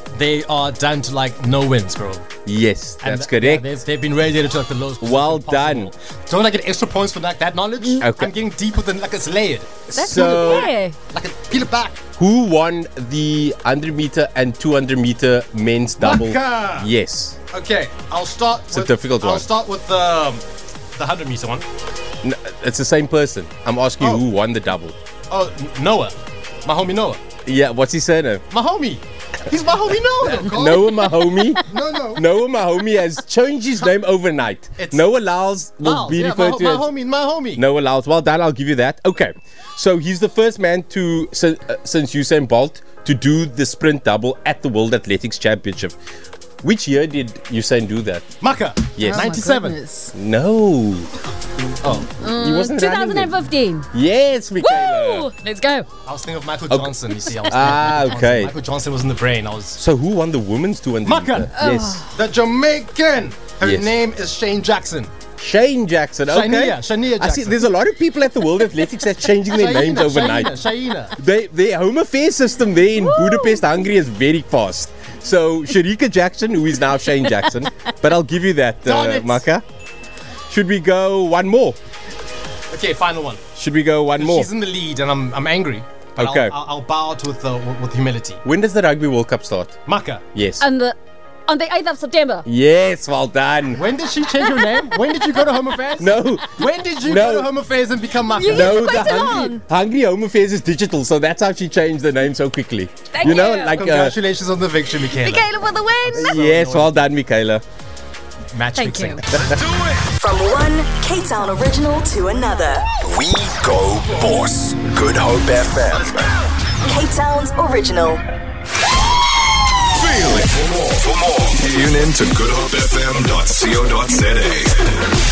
they are down to like no wins, bro. Yes, And that's th- yeah, correct. they've, they've been relegated to like the lowest. position Well possible. done. Don't I get extra points for like that knowledge? Okay. I'm getting deeper than like it's layered. That's so, not fair. Like a peel it back. who won the 100 meter and 200 meter men's double? Maka! Yes. Okay, I'll start. It's a difficult I'll one. start with the um, the hundred meter one. N- it's the same person. I'm asking you Oh. who won the double. Oh, N- Noah, my homie Noah, Yeah, what's his surname? my homie. He's my homie Noah. Carl. Noah Mahomey. no, no. Noah Mahomey has changed his name overnight. It's- Noah Lyles will Miles, be yeah, my, referred ho- to my as homie, my homie. No allows. Well done. I'll give you that. Okay. So he's the first man to si- uh, since Usain Bolt to do the sprint double at the World Athletics Championship. Which year did Usain do that? Maka. Yes. Oh my Ninety-seven. goodness. No. Oh. he wasn't running then. 2015. Yes, Michaela. Woo! Let's go. I was thinking of Michael Johnson. You see, I was thinking Ah, of Michael okay. Johnson. Michael Johnson was in the brain. I was So who won the women's 200 Maka. meter? Yes. the Jamaican. Her Yes. name is Shane Jackson. Shane Jackson. Okay. Shania, Shania I see Jackson. there's a lot of people at the World Athletics that's changing their names Shaina, overnight. Shaina, Shaina. They, their home affairs system there in Budapest, Hungary is very fast. So Sharika Jackson, who is now Shane Jackson, but I'll give you that, Darn uh, it. Maka. Should we go one more? Okay, final one. Should we go one more? She's in the lead, and I'm I'm angry. But Okay. I'll, I'll, I'll bow out with uh, with humility. When does the Rugby World Cup start? Maka. Yes. On the on the 8th of September. yes, well done. When did she change her name? When did you go to Home Affairs? No. When did you No. go to Home Affairs and become Maka? You- No, It's the quite too Hungry, long. Hungry Home Affairs is digital, so that's how she changed the name so quickly. Thank you know, you. like uh, Congratulations on the victory, Michaela. Michaela for the win. yes, well done, Michaela. Match Thank fixing. you. Let's do it. From one Cape Town original to another. We go boss. Good Hope FM. Cape Town's original. Feel it. For more, for more, tune in to goodhopefm.co.za.